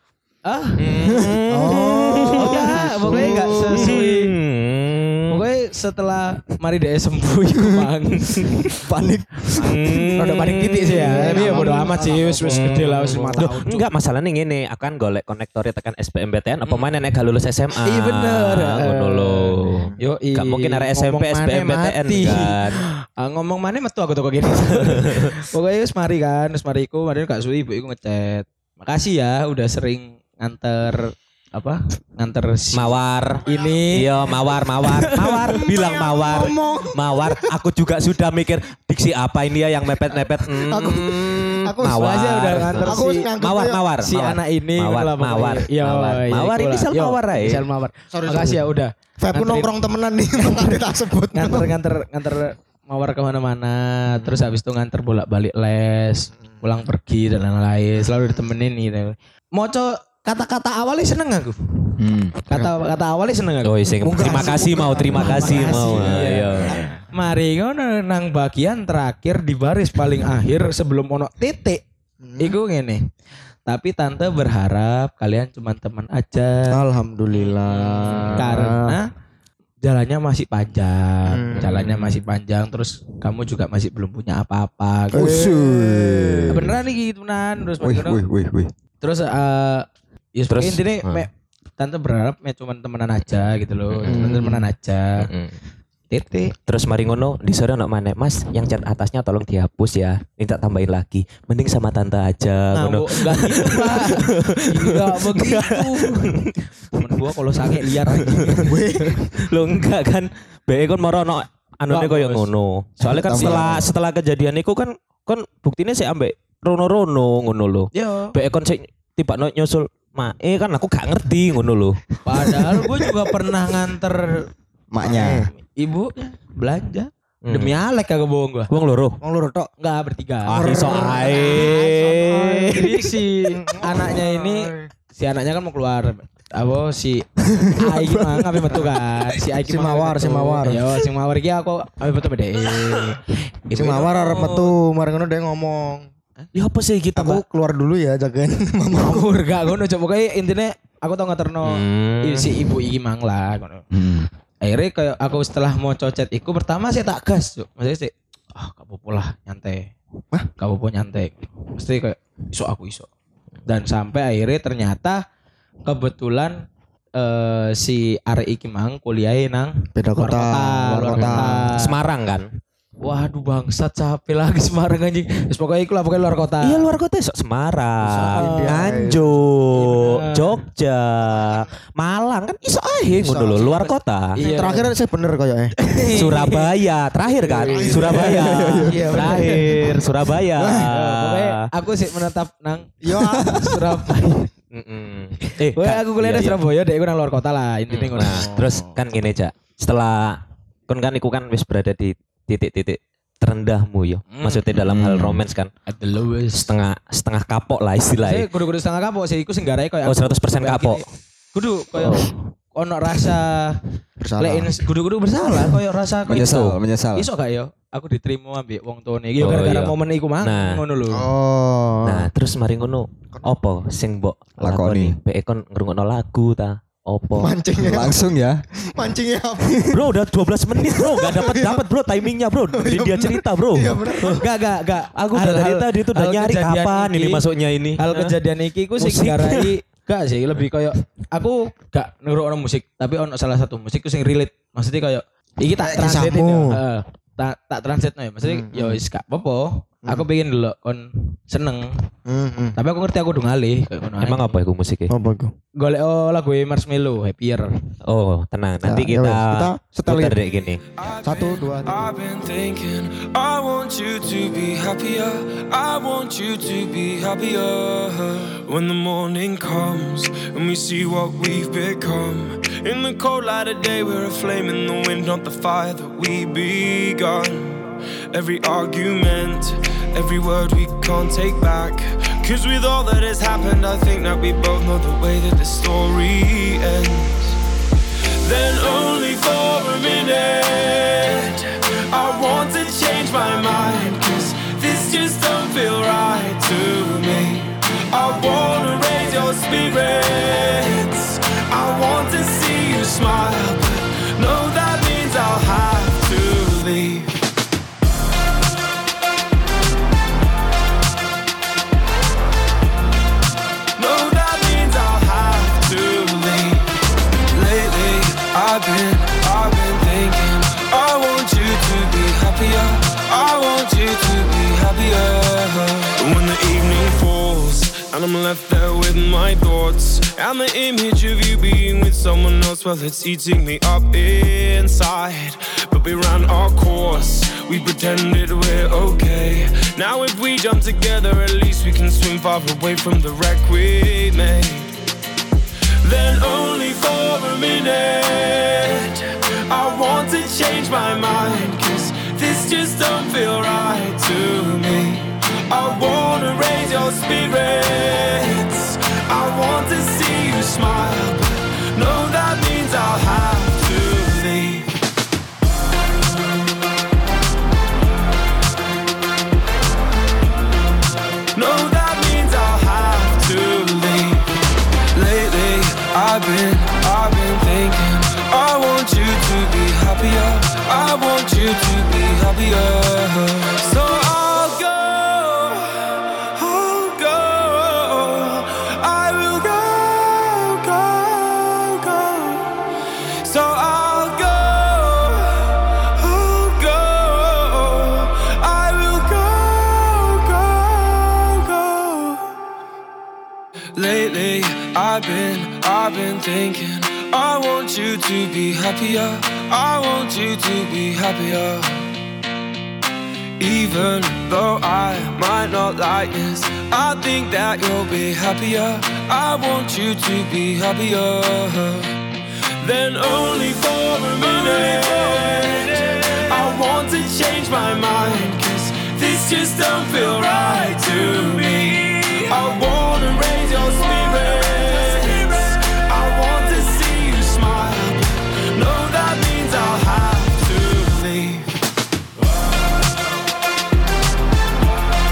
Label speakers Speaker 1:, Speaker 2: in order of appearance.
Speaker 1: ah
Speaker 2: Hmm.
Speaker 3: Oh.
Speaker 1: enggak iya, pokoknya gak sesuai
Speaker 2: Hmm.
Speaker 1: pokoknya setelah mari DS sembuh iku mang panik rada panik titik sih
Speaker 2: Hmm.
Speaker 1: ya tapi ya bodo amat sih wis wis gede lah wis 5
Speaker 2: Loh,
Speaker 1: tahun
Speaker 2: Hmm. enggak masalahnya ngene, akan golek konektornya tekan SBMPTN apa mana nek gak lulus SMA.
Speaker 1: Hmm. Iya, bener. Iya.
Speaker 2: Ngono lho.
Speaker 1: yo
Speaker 2: Gak mungkin arek SMP SBMPTN kan.
Speaker 1: Ah, ngomong mana metu aku toko gini. Pokoknya wis mari kan, wis mari iku, mari gak suwi ibu iku ngechat. Makasih ya udah sering nganter apa? Nganter si
Speaker 2: Mawar.
Speaker 1: ini.
Speaker 2: Iya, mawar, mawar, mawar, bilang mawar, mawar. Aku juga sudah mikir diksi apa ini ya yang mepet-mepet. Hmm,
Speaker 3: Aku- aku
Speaker 2: mawar,
Speaker 1: aja udah nganter
Speaker 3: Aku
Speaker 1: si-
Speaker 3: nganggep
Speaker 2: mawar,
Speaker 3: kayak-
Speaker 2: mawar,
Speaker 1: si
Speaker 2: mawar.
Speaker 1: anak ini
Speaker 2: mawar,
Speaker 1: lah pokoknya.
Speaker 2: mawar,
Speaker 1: Iya,
Speaker 2: mawar,
Speaker 1: iya,
Speaker 2: mawar.
Speaker 1: ikulah.
Speaker 2: Ini sel
Speaker 1: Yo,
Speaker 2: mawar ae.
Speaker 1: Sel mawar.
Speaker 3: Sorry,
Speaker 1: Makasih
Speaker 3: sorry.
Speaker 1: ya udah.
Speaker 3: Vape
Speaker 1: Nganterin-
Speaker 3: nongkrong temenan nih, tadi tak sebut.
Speaker 1: nganter nganter nganter mawar kemana-mana
Speaker 2: Hmm.
Speaker 1: terus habis itu nganter bolak-balik les pulang pergi dan lain-lain selalu ditemenin gitu moco kata-kata awalnya seneng aku
Speaker 4: Hmm.
Speaker 1: kata-kata awalnya seneng aku
Speaker 2: Oh, sing, terima kasih mau, terima kasih mau. Ah, Iya.
Speaker 1: Makasih,
Speaker 2: Ayo.
Speaker 1: iya. mari ngono nang bagian terakhir di baris paling akhir sebelum ono titik
Speaker 2: Hmm.
Speaker 1: iku ngene tapi tante berharap kalian cuma teman aja
Speaker 3: Alhamdulillah.
Speaker 1: karena jalannya masih panjang
Speaker 3: Hmm.
Speaker 1: jalannya masih panjang terus kamu juga masih belum punya apa-apa gitu.
Speaker 4: Wush.
Speaker 1: Ya, beneran nih gitu beneran terus
Speaker 4: Eh. Wih,
Speaker 1: maksudnya-
Speaker 4: wih, wih, wih.
Speaker 1: terus eh ya
Speaker 2: Terus,
Speaker 1: terus intinya
Speaker 2: eh.
Speaker 1: me, tante berharap me cuman temenan aja gitu loh cuman temenan aja
Speaker 2: Mm.
Speaker 1: titik
Speaker 2: Terus mari ngono di sore anak mana Mas yang cat atasnya tolong dihapus ya Minta tambahin lagi Mending sama tante aja ngono.
Speaker 1: ngambok enggak gitu pak enggak begitu temen gua kalau sange liar anjing.
Speaker 2: Lo enggak kan Be kan moro no Anone
Speaker 1: Enggak,
Speaker 2: koyo
Speaker 1: Bos.
Speaker 2: ngono Soalnya kan setelah setelah kejadian itu kan Kan buktinya sih ambek Rono-rono ngono lo
Speaker 1: yo
Speaker 2: Be kan sih tiba no nyusul Ma eh kan aku gak ngerti ngono lo
Speaker 1: padahal gua juga pernah nganter
Speaker 4: Maknya.
Speaker 1: Eh, ibu belanja
Speaker 2: Hmm.
Speaker 1: demi Alek kagak bohong gua
Speaker 2: Wong loro
Speaker 3: Wong lur tok.
Speaker 1: enggak bertiga
Speaker 2: Ah iso ae
Speaker 1: Jadi si anaknya ini si anaknya kan mau keluar. Apa si Ai ki mang ape metu kan? Si Ai ki
Speaker 3: Si
Speaker 1: mang
Speaker 3: Mawar,
Speaker 1: metu.
Speaker 3: si Mawar.
Speaker 1: Yo, Iya, si Mawar iki aku ape metu bedhe.
Speaker 3: Si mawar arep metu, mari ngono dia ngomong.
Speaker 2: Ya apa sih kita,
Speaker 3: Aku
Speaker 2: Mbak?
Speaker 3: keluar dulu ya jagain mama.
Speaker 1: ngawur gak ngono coba kayak intinya aku tau ngeterno
Speaker 2: Hmm.
Speaker 1: si ibu iki mangla ngono.
Speaker 4: Hmm.
Speaker 1: Akhirnya kayak aku setelah mau cocet iku pertama saya tak gas cuk. Maksudnya sih ah gak apa-apa lah nyantai. Hah? Gak apa-apa nyantai. Mesti kayak iso aku iso. Dan sampai akhirnya ternyata kebetulan eh si Ari iki mang kuliahin nang
Speaker 3: Beda
Speaker 1: luar
Speaker 3: kota,
Speaker 1: luar kota.
Speaker 2: Semarang kan?
Speaker 1: Waduh bangsat capek lagi Semarang anjing. Terus pokoknya iku lah pokoknya luar kota.
Speaker 2: Iya luar kota sok Semarang,
Speaker 3: Iya.
Speaker 2: Nganjuk,
Speaker 1: Iya.
Speaker 2: Jogja, Malang kan iso ae ngono lho luar kota.
Speaker 1: Iya.
Speaker 3: Terakhir saya bener kayaknya.
Speaker 2: Surabaya terakhir kan Surabaya
Speaker 1: Iya, bener. iya,
Speaker 2: terakhir Surabaya
Speaker 1: Eh, Pokoknya
Speaker 2: Ah.
Speaker 1: aku sih menetap nang
Speaker 3: Yo,
Speaker 1: Surabaya.
Speaker 2: Mm-mm. eh
Speaker 1: Wah,
Speaker 2: Kak,
Speaker 1: aku kuliah
Speaker 2: iya,
Speaker 1: di
Speaker 2: iya.
Speaker 1: Surabaya, dek aku nang luar kota lah
Speaker 2: Mm,
Speaker 1: intinya ngono.
Speaker 2: nah, terus kan gini aja setelah kon kan iku kan wis berada di titik-titik terendahmu yo maksudnya dalam hal romance kan
Speaker 1: at the lowest.
Speaker 2: setengah setengah kapok lah
Speaker 1: Saya
Speaker 2: istilahnya
Speaker 1: kudu-kudu setengah kapok sih, iku senggarai kayak
Speaker 2: oh 100% kapok Oh.
Speaker 1: Kudu kayak ono rasa
Speaker 3: bersalah.
Speaker 1: lain kudu-kudu bersalah kayak rasa kayak
Speaker 4: Menyesal, menyesal.
Speaker 1: Iso gak yo? Aku diterima ambek wong tuane iki
Speaker 2: Oh,
Speaker 1: gara-gara
Speaker 2: iya.
Speaker 1: momen iku mang
Speaker 2: Nah.
Speaker 1: ngono lho.
Speaker 3: Oh.
Speaker 2: nah terus mari ngono opo sing mbok
Speaker 4: Lakoni.
Speaker 2: lakoni pe kon ngrungokno lagu ta opo
Speaker 3: Mancingnya,
Speaker 4: Langsung ya.
Speaker 3: mancingnya apa?
Speaker 2: bro udah 12 menit bro gak dapat dapat bro timingnya bro Jadi dia cerita bro
Speaker 1: Gak gak gak. Aku
Speaker 2: aku udah
Speaker 1: hal-
Speaker 2: Iya, dari
Speaker 1: hal-
Speaker 2: tadi tuh udah
Speaker 1: hal
Speaker 2: nyari
Speaker 1: kejadian
Speaker 2: kapan ini masuknya ini
Speaker 1: Hal kejadian iki ku sing
Speaker 2: Musik.
Speaker 1: garai gak sih lebih kayak aku gak nurut ono musik tapi ono salah satu musik ku sing relate. Maksudnya kayak iki tak
Speaker 3: Kayak
Speaker 1: transit ya.
Speaker 3: kisahmu.
Speaker 1: Heeh. tak tak transit ya. Maksudnya yo wis gak apa-apa. Aku pengen dulu kon seneng.
Speaker 3: Hmm.
Speaker 1: Tapi aku ngerti aku udah ngalih kayak ngono.
Speaker 2: emang apa itu musiknya
Speaker 3: Apa itu?
Speaker 1: golek oh, lagu Marshmello Happier.
Speaker 2: oh tenang nanti
Speaker 3: Ya, ya
Speaker 2: kita ya.
Speaker 3: wes, kita setelin.
Speaker 2: putar deh gini
Speaker 3: Satu, dua, tiga.
Speaker 5: I've been thinking, I want you to be happier. I want you to be happier. When the morning comes and we see what we've become. In the cold light of day, we're a flame in the wind, not the fire that we begun. Every argument, every word we can't take back. Cause with all that has happened, I think that we both know the way that the story ends then only for a minute. I want to change my mind, cause this just don't feel right to me. I wanna raise your spirits, I want to see you smile, but no, that means I'll have to leave. No, that means I'll have to leave. Lately, I've been, I've been thinking. I want you to be happier. I want you to be happier. When the evening falls, and I'm left there with my thoughts, and the image of you being with someone else, well, it's eating me up inside. But we ran our course, we pretended we're okay. Now, if we jump together, at least we can swim far away from the wreck we made then only for a minute. I want to change my mind, cause this just don't feel right to me. I wanna raise your spirits, I want to see you smile. but No, that means I'll have to leave. No, that means I'll have to leave. Lately, I've been, I've been thinking. I want you to be happier. I want you to be happier. So I'll go. I'll go. I will go, go, go. So I'll go. I'll go. I will go, go, go. Lately, I've been, I've been thinking. I want you to be happier. I want you to be happier. Even though I might not like this, I think that you'll be happier. I want you to be happier. Then only for a minute, I want to change my mind. Cause this just don't feel right to me. I wanna raise your spirits. I want to see you smile. No, that means I'll have to leave.